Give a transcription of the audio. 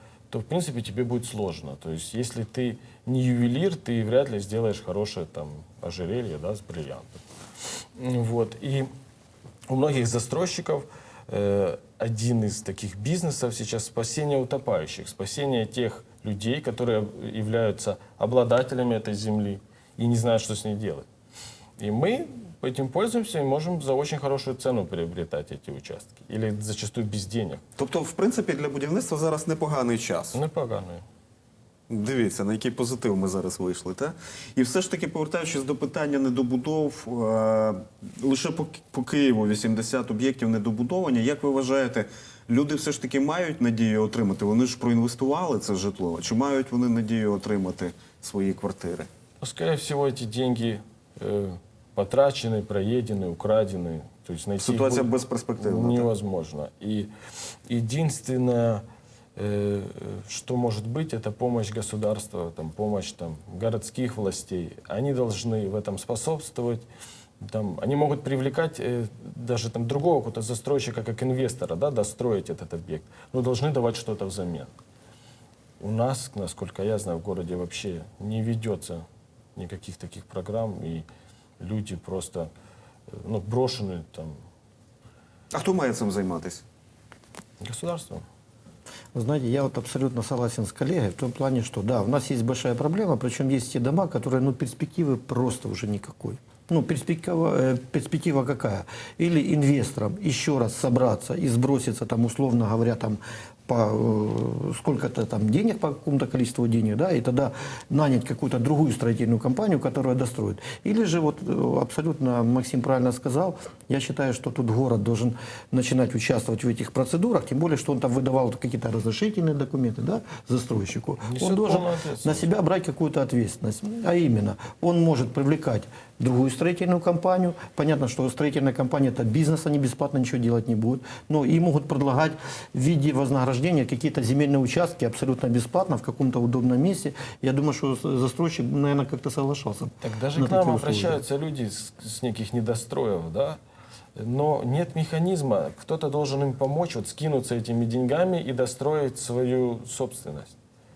то, в принципе, тебе будет сложно. То есть, если ты не ювелир, ты вряд ли сделаешь хорошее там ожерелье, да, с бриллиантом. Вот. И у многих застройщиков Э, один из таких бизнесов сейчас спасение утопающих, спасение тех людей, которые являются обладателями этой земли и не знают, что с ней делать. И мы этим пользуемся и можем за очень хорошую цену приобретать эти участки. Или зачастую без денег. Тобто, в принципе, для будівництва зараз непоганий час. Непоганий. Дивіться, на який позитив ми зараз вийшли, та і все ж таки, повертаючись до питання недобудов, е, лише по, Києву 80 об'єктів недобудовані. Як ви вважаєте, люди все ж таки мають надію отримати? Вони ж проінвестували це житло, чи мають вони надію отримати свої квартири? Ну, скорее всего, эти деньги э, потрачены, проедены, украдены. То есть найти Ситуация і перспективы. Единственное, что может быть, это помощь государства, там, помощь там, городских властей. Они должны в этом способствовать. Там, они могут привлекать э, даже там, другого какого-то застройщика, как инвестора, да, достроить этот объект, но должны давать что-то взамен. У нас, насколько я знаю, в городе вообще не ведется никаких таких программ, и люди просто э, ну, брошены там А хто має цим займатися? государством. Знаете, я вот абсолютно согласен с коллегой в том плане, что да, у нас есть большая проблема, причем есть те дома, которые, ну, перспективы просто уже никакой. Ну, перспектива, э, перспектива какая? Или инвесторам еще раз собраться и сброситься, там, условно говоря, там, по э, сколько-то там денег, по какому-то количеству денег, да, и тогда нанять какую-то другую строительную компанию, которая достроит. Или же, вот э, абсолютно Максим правильно сказал, я считаю, что тут город должен начинать участвовать в этих процедурах, тем более, что он там выдавал какие-то разрешительные документы, да, застройщику. Несет он должен на себя брать какую-то ответственность. А именно, он может привлекать другую строительную компанию. Понятно, что строительная компания это бизнес, они бесплатно ничего делать не будут. Но и могут предлагать в виде вознаграждения какие-то земельные участки абсолютно бесплатно в каком-то удобном месте. Я думаю, что застройщик, наверное, как-то соглашался. Так даже к нам условия. обращаются люди с, с неких недостроев, да, но нет механизма. Кто-то должен им помочь, вот скинуться этими деньгами и достроить свою собственность.